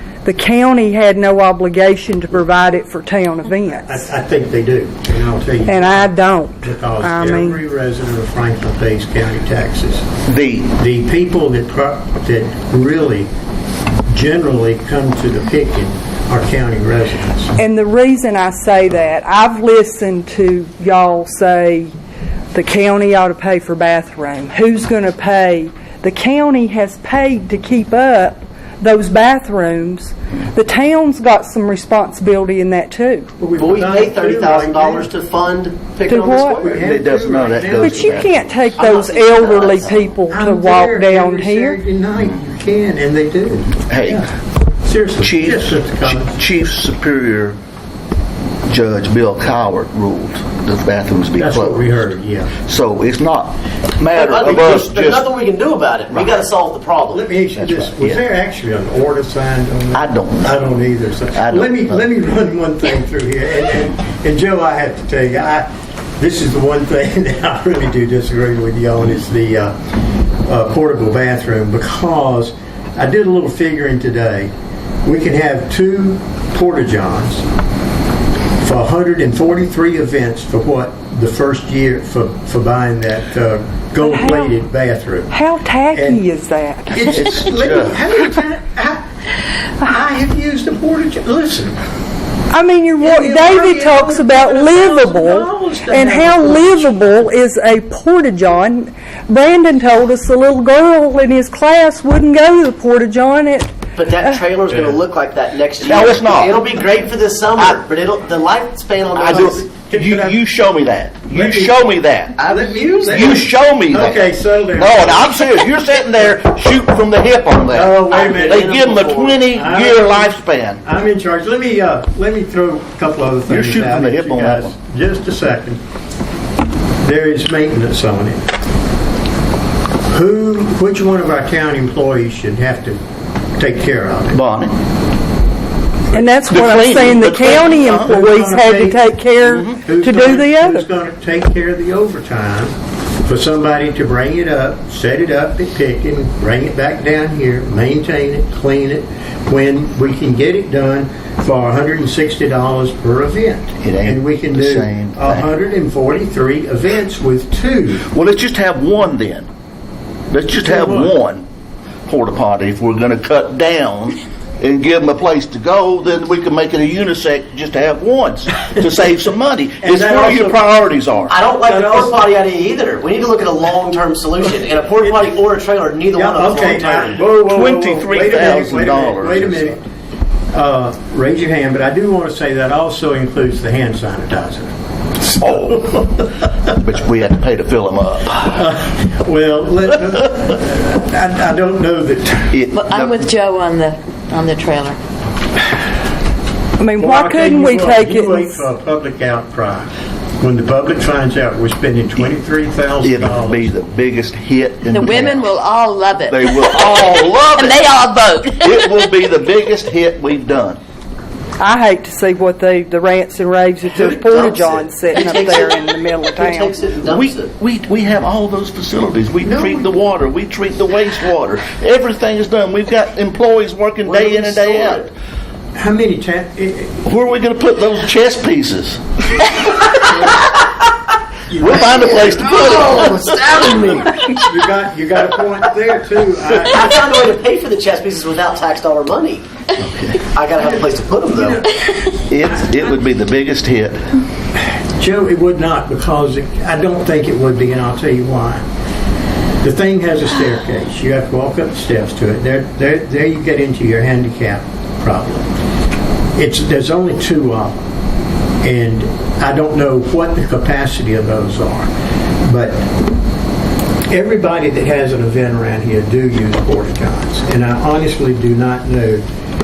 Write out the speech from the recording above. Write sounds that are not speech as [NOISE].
The county had no obligation to provide it for town events, I, I think they do, and I'll tell you. and I don't. Because I mean, every resident of Franklin pays county taxes. the The people that, pro- that really generally come to the picking are county residents. and the reason I say that, I've listened to y'all say the county ought to pay for bathroom. Who's going to pay? The county has paid to keep up those bathrooms. The town's got some responsibility in that too. well, we pay thirty thousand dollars to fund picking To on the what? square. It doesn't, no, that goes. But you can't take I'm not those saying it elderly does. people to I'm walk there down every here. Saturday night, you can, and they do. Hey, Seriously. Chief, Yes, Mr. Collins. Chief Superior Judge Bill Coward ruled the bathrooms be That's what we closed. heard, yeah. So it's not matter But of us there's there's just, nothing we can do about it. We got to solve the problem. Let me ask you That's this, right, was yeah. there actually an order signed on that? I don't know. I don't either, so, I don't let me, know. let me run one thing through here, and, and, and Joe, I have to tell you, I, this is the one thing [LAUGHS] that I really do disagree with you on, is the, uh, uh, portable bathroom, because I did a little figuring today, we can have two porta-johns for hundred and forty-three events for what, the first year, for, for buying that, uh, gold-plated bathroom. How And- tacky is that? It's [LAUGHS] just, let me, how many times, I, I have used a porta john, listen, I mean, you're, wa- Yeah, David yeah, talks yeah, about yeah, livable, $1,000 to and have how a livable is a porta john. Brandon told us the little girl in his class wouldn't go to the porta john. It But that Uh, trailer's going to look like that next year. No, it's not. It'll be great for this summer, but it'll the lifespan on I those. do, you, you show me that. You show me that. I've Let me- used let it. You show me that. Okay, settle down. No, and I'm serious. You're sitting there shooting from the hip on that. Oh, wait a minute. They give them a Before. twenty-year lifespan. I'm in charge, let me, uh, let me throw a couple other things You're shooting out from the at hip you on that guys. one. Just a second, there is maintenance on it. Who, which one of our county employees should have to take care of it? Bonnie, and that's The what I'm cleaning, saying. The the cleaning, county huh? employees had to Uh-huh. Who's gonna take care Who's to do gonna- the Who's other. gonna take care of the overtime for somebody to bring it up, set it up at Pickin, bring it back down here, maintain it, clean it, when we can get it done for hundred and sixty dollars per event? It ain't And we can the do same thing. hundred and forty-three events with two. well, let's just have one then. Let's just have One. one porta potty if we're gonna cut down and give them a place to go, then we can make it a unisex, just to have ones, [LAUGHS] to save some money. And It's that where your also- priorities are. I don't like No, the no, porta it's- potty idea either. We need to look at a long-term solution. And a porta potty or a trailer, neither one Yeah, of okay. those now, long-term. whoa, whoa, whoa, whoa. Wait a minute, wait a minute, $23,000 Wait a minute. Uh, Raise your hand, but I do want to say that also includes the hand sanitizer. But we had to pay to fill them up. [LAUGHS] Well, let, I, I don't know that. It- But I'm with Joe on the, on the trailer. I mean, Well, why I'll tell you couldn't we what, take it? You wait and- for a public outcry. When the public finds out we're spending twenty-three thousand It'll be dollars. the biggest hit in The women town. will all love it. They will [LAUGHS] all love And it. they all vote. It will be [LAUGHS] the biggest hit we've done. I hate to see what they, the rants and raves if [LAUGHS] there's Who porta dumps it? johns sitting up there in the middle of Who takes town. [LAUGHS] it and dumps We, it? we, we have all those facilities. We treat the water, we treat the wastewater. Everything is done. We've got employees working Where do day we in and day store out. it? How many ta- it- Where are we going to put those chess pieces? We'll find a place to put it. it- [LAUGHS] You got, you got a point there too. I- I found a way to pay for the chess pieces without tax dollar money. I gotta have a place to put them though. It, it would be the biggest hit. Joe, it would not because it- I don't think it would be and I'll tell you why. The thing has a staircase. You have to walk up the steps to it. There, there, there you get into your handicap problem. It's, there's only two of them. And I don't know what the capacity of those are. But everybody that has an event around here do use porta johns. And I honestly do not know,